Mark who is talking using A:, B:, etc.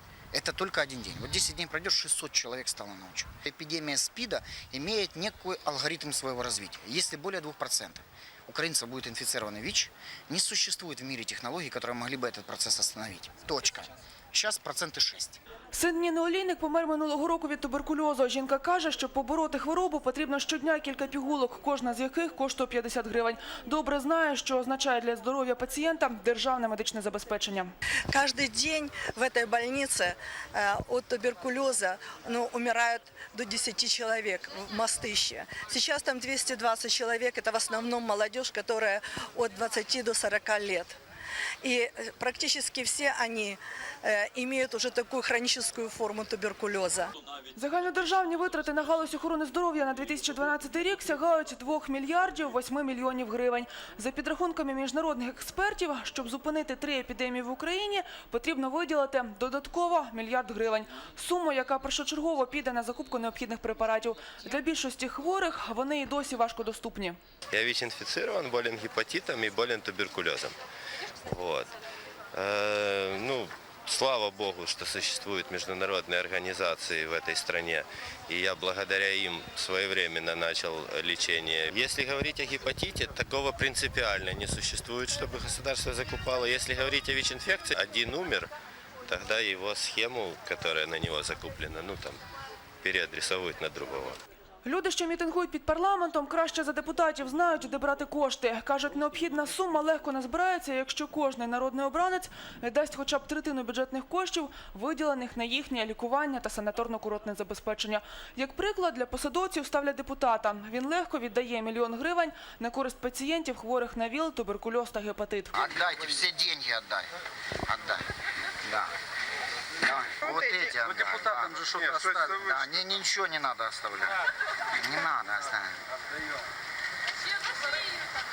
A: Это только один день. Вот 10 дней пройдет, 600 человек стало на учет. Эпидемия СПИДа имеет некий алгоритм своего развития. Если более 2% украинцев будет инфицированы ВИЧ, не существует в мире технологий, которые могли бы этот процесс остановить. Точка зараз проценти 6.
B: Син Ніни Олійник помер минулого року від туберкульозу. Жінка каже, щоб побороти хворобу потрібно щодня кілька пігулок, кожна з яких коштує 50 гривень. Добре знає, що означає для здоров'я пацієнта державне медичне забезпечення.
C: Кожен день в цій лікарні від э, туберкульозу ну, умирають до 10 чоловік в Мастищі. Зараз там 220 чоловік, це в основному молодь, яка від 20 до 40 років. И э, практически все они э, имеют уже такую хроническую форму туберкулеза.
B: Загальнодержавні витрати на галузь охорони здоров'я на 2012 рік сягають 2 мільярдів 8 мільйонів гривень. За підрахунками міжнародних експертів, щоб зупинити три епідемії в Україні, потрібно виділити додатково мільярд гривень. Суму, яка першочергово піде на закупку необхідних препаратів. Для більшості хворих вони і досі важкодоступні.
D: Я ВИЧ-инфицирован, болен гепатитом и болен туберкулезом. Вот. Э, ну, слава богу, что существуют международные организации в этой стране, и я благодаря им своевременно начал лечение. Если говорить о гепатите, такого принципиально не существует, чтобы государство закупало. Если говорить о ВИЧ-инфекции, один умер, тогда его схему, которая на него закуплена, ну там, переадресовывают на другого.
B: Люди, що мітингують під парламентом, краще за депутатів знають, де брати кошти. Кажуть, необхідна сума легко назбирається, якщо кожний народний обранець дасть хоча б третину бюджетних коштів, виділених на їхнє лікування та санаторно-курортне забезпечення. Як приклад, для посадовців ставлять депутата. Він легко віддає мільйон гривень на користь пацієнтів, хворих на ВІЛ, туберкульоз та гепатит.
A: Все деньги отдай. Отдай. Да. Давай. Вот, эти отдай.
E: депутатам
A: да.
E: же что-то
A: Нет,
E: оставить.
A: Да, ни- ничего не надо оставлять. Не надо оставить.